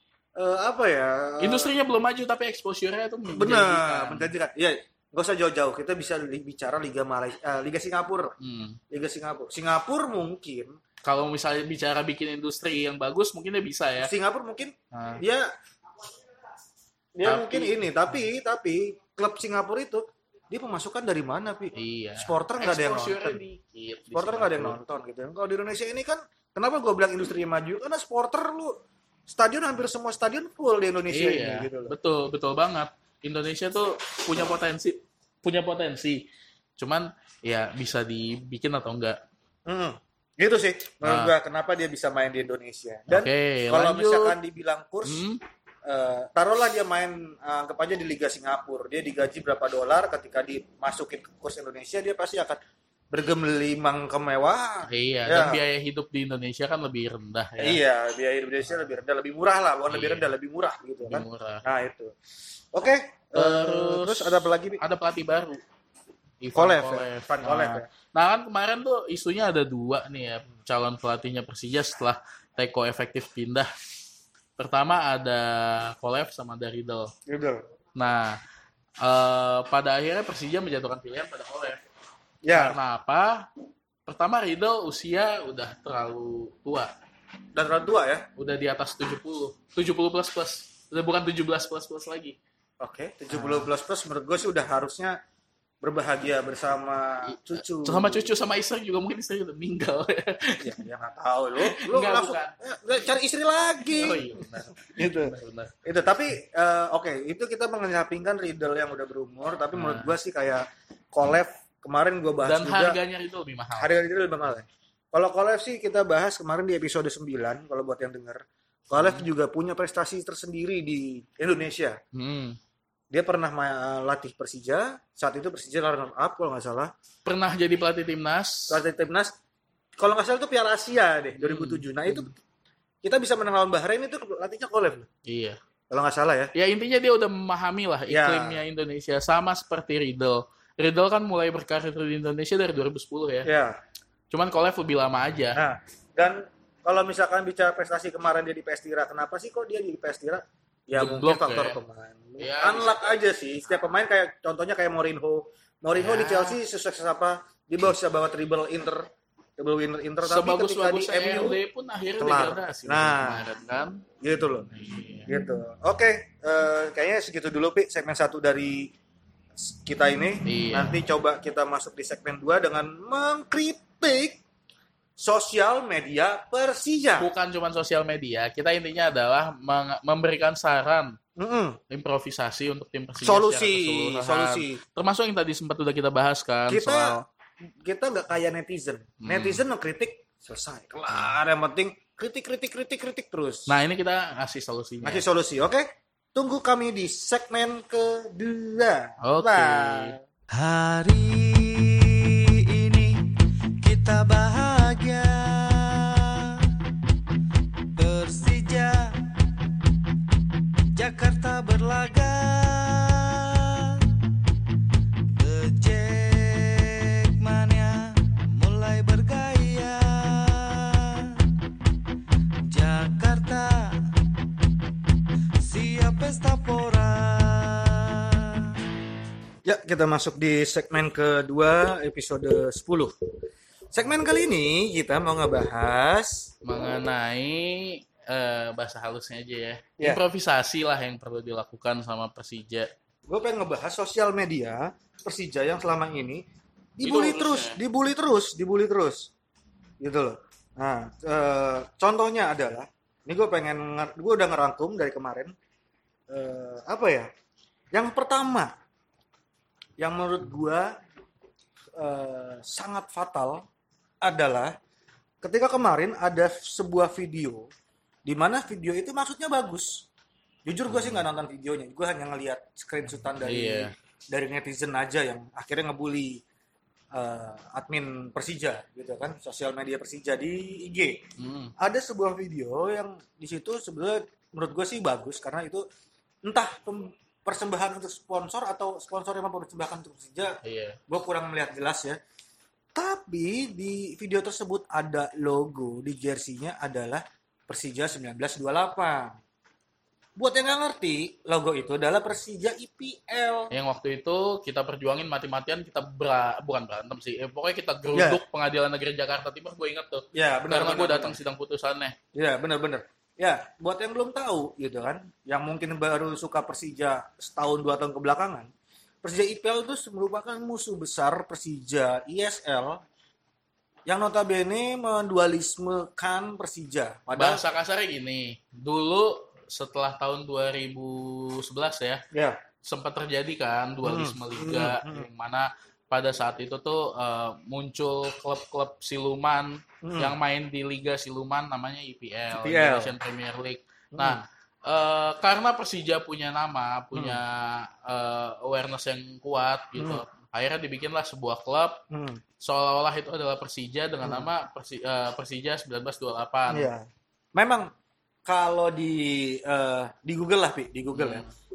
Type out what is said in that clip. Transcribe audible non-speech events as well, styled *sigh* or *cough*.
eh, apa ya? industrinya belum maju tapi exposure-nya tuh benar menjanjikan. menjanjikan. Iya nggak usah jauh-jauh kita bisa li- bicara Liga Malaysia, eh, Liga Singapura, Hmm. Liga Singapura. Singapura mungkin Kalau misalnya bicara bikin industri yang bagus, mungkin dia bisa ya. Singapura mungkin Nah, dia dia Tapi- mungkin ini tapi tapi klub Singapura itu dia pemasukan dari mana pi? iya. Supporter nggak ada yang Exposure-nya nonton. dikit. di Supporter nggak ada yang Singapura. nonton gitu. Kalau di Indonesia ini kan kenapa gue bilang industri maju? Karena supporter lu stadion hampir semua stadion full di Indonesia Iya, ini gitu loh. betul, betul banget. Indonesia tuh punya potensi, punya potensi. Cuman ya bisa dibikin atau enggak. Hmm. Gitu sih menurut Nah. gua kenapa dia bisa main di Indonesia. Dan Oke, kalau lanjut. misalkan dibilang kurs, Hmm, eh, taruhlah dia main eh, anggap aja di Liga Singapura dia digaji berapa dolar ketika dimasukin ke kurs Indonesia dia pasti akan bergelimang kemewahan. Ya. Iya, dan biaya hidup di Indonesia kan lebih rendah ya. Iya, biaya Indonesia lebih rendah, lebih murah lah, bukan lebih Iya. rendah, lebih murah gitu Lebih kan. murah. Nah, itu. Oke, eh, Terus- terus ada apa lagi? Bi? Ada pelatih baru. Ivan Kolev, Kolev. ya? Van Kolev. Nah, ya? Nah kan kemarin tuh isunya ada dua nih ya calon pelatihnya Persija setelah Teko efektif pindah. Pertama ada Kolev sama Daridel. Gitu. Nah eh, pada akhirnya Persija menjatuhkan pilihan pada Kolev. Ya, Karena apa? Pertama Riddle usia udah terlalu tua. dan round dua ya. Udah di atas 70. 70 plus plus. Udah bukan 17 plus plus lagi. Oke, Ah. 70 plus plus menurut gue sih udah harusnya berbahagia bersama I- eh, cucu. Sama cucu sama istri juga mungkin istri udah meninggal. *laughs* Ya, ya nggak tahu lu. Lu Nggak, langsung bukan. eh, cari istri lagi. oh iya benar. Gitu. benar, benar. Itu tapi eh, oke, itu kita mengenyampingkan Riddle yang udah berumur, tapi menurut gue sih kayak Kolev kemarin gue bahas Ah. Dan juga harganya Riddle lebih mahal. harga Riddle lebih mahal. ya. Kalau Kolev sih kita bahas kemarin di episode 9 kalau buat yang denger. Kolev juga punya prestasi tersendiri di Indonesia. Hmm. Dia pernah ma- latih Persija, saat itu Persija runner up kalau nggak salah. Pernah jadi pelatih timnas. Pelatih timnas kalau nggak salah itu Piala Asia deh 2007. Nah itu kita bisa menang lawan Bahrain itu latihnya Kolev loh. Iya. kalau nggak salah ya. Ya intinya dia udah memahami lah Ya. iklimnya Indonesia sama seperti Riddle. Riddle kan mulai berkarir di Indonesia dari 2010 ya. Ya. Cuman Kolev lebih lama aja. Nah dan kalau misalkan bicara prestasi kemarin dia di PS Tira, kenapa sih kok dia di PS Tira? Ya mungkin Jeblok faktor ya. pemain. Ya, Unluck aja sih. Setiap pemain kayak contohnya kayak Mourinho. Mourinho Ya. di Chelsea sukses apa? Di bawah bisa bawa treble Inter, treble winner Inter tapi sebagus ketika di bagus MU MU pun akhirnya kelar. degradasi Nah. kemarin kan. gitu loh. gitu oke eh, kayaknya segitu dulu pi segmen satu dari s- kita ini Iya. nanti coba kita masuk di segmen 2 dengan mengkritik sosial media Persija Bukan cuma sosial media, kita intinya adalah meng- memberikan saran Mm-mm. improvisasi untuk tim Persija secara solusi ya, keseluruhan. solusi Termasuk yang tadi sempat udah kita bahas kan Kita- soal kita nggak kayak netizen Hmm. netizen mengkritik selesai kelar yang penting kritik kritik kritik kritik terus Nah, ini kita ngasih solusinya. ngasih solusi oke tunggu kami di segmen kedua Oke. Bye. Hari ini kita bahagia Persija Jakarta berlaga Becek mania mulai bergaya Jakarta siap pesta pora Ya, kita masuk di segmen kedua episode 10. Segmen kali ini kita mau ngebahas mengenai eh, bahasa halusnya aja ya. Ya. Improvisasi lah yang perlu dilakukan sama Persija. gue pengen ngebahas sosial media Persija yang selama ini Itu dibully harusnya. terus, dibully terus, dibully terus. Gitu loh. Nah, eh, contohnya adalah ini gue pengen gue udah ngerangkum dari kemarin eh, apa ya? Yang pertama yang menurut gue eh, sangat fatal adalah ketika kemarin ada sebuah video di mana video itu maksudnya bagus. Jujur gue sih nggak nonton videonya, gue hanya ngelihat screenshotan dari Iya. dari netizen aja yang akhirnya ngebully eh, admin Persija gitu kan, sosial media Persija di IG. Hmm. Ada sebuah video yang di situ sebenarnya menurut gue sih bagus karena itu entah pem- persembahan untuk sponsor atau sponsor yang mempersembahkan untuk Persija, Iya. gue kurang melihat jelas ya. Tapi di video tersebut ada logo di jersinya adalah Persija 1928. Buat yang nggak ngerti, logo itu adalah Persija IPL. Yang waktu itu kita perjuangin mati-matian kita bra- bukan berantem sih. Eh, pokoknya kita geruduk Pengadilan Negeri Jakarta Timur gue ingat tuh. Ya, Iya. benar. Karena benar, gue benar. datang sidang putusannya. Ya, benar-benar. Ya, buat yang belum tahu gitu kan, yang mungkin baru suka Persija setahun dua tahun kebelakangan, Persija IPL itu merupakan musuh besar Persija ISL yang notabene mendualismekan Persija. Padahal, Bahasa kasarnya gini. Dulu setelah tahun 2011 ya, ya, sempat terjadi kan dualisme Hmm. liga Hmm. yang mana pada saat itu tuh eh, muncul klub-klub siluman Hmm. E yang main di liga siluman namanya EPL, EPL. Indonesian Premier League. Hmm. Nah, eh, Hmm. karena Persija punya nama, punya eh, awareness yang kuat gitu. akhirnya dibikinlah sebuah klub Hmm. seolah-olah itu adalah Persija dengan Hmm. nama Persi- eh, Persija 1928. Iya. Memang kalau di eh, di Google lah, Pi, di Google ya. Hmm.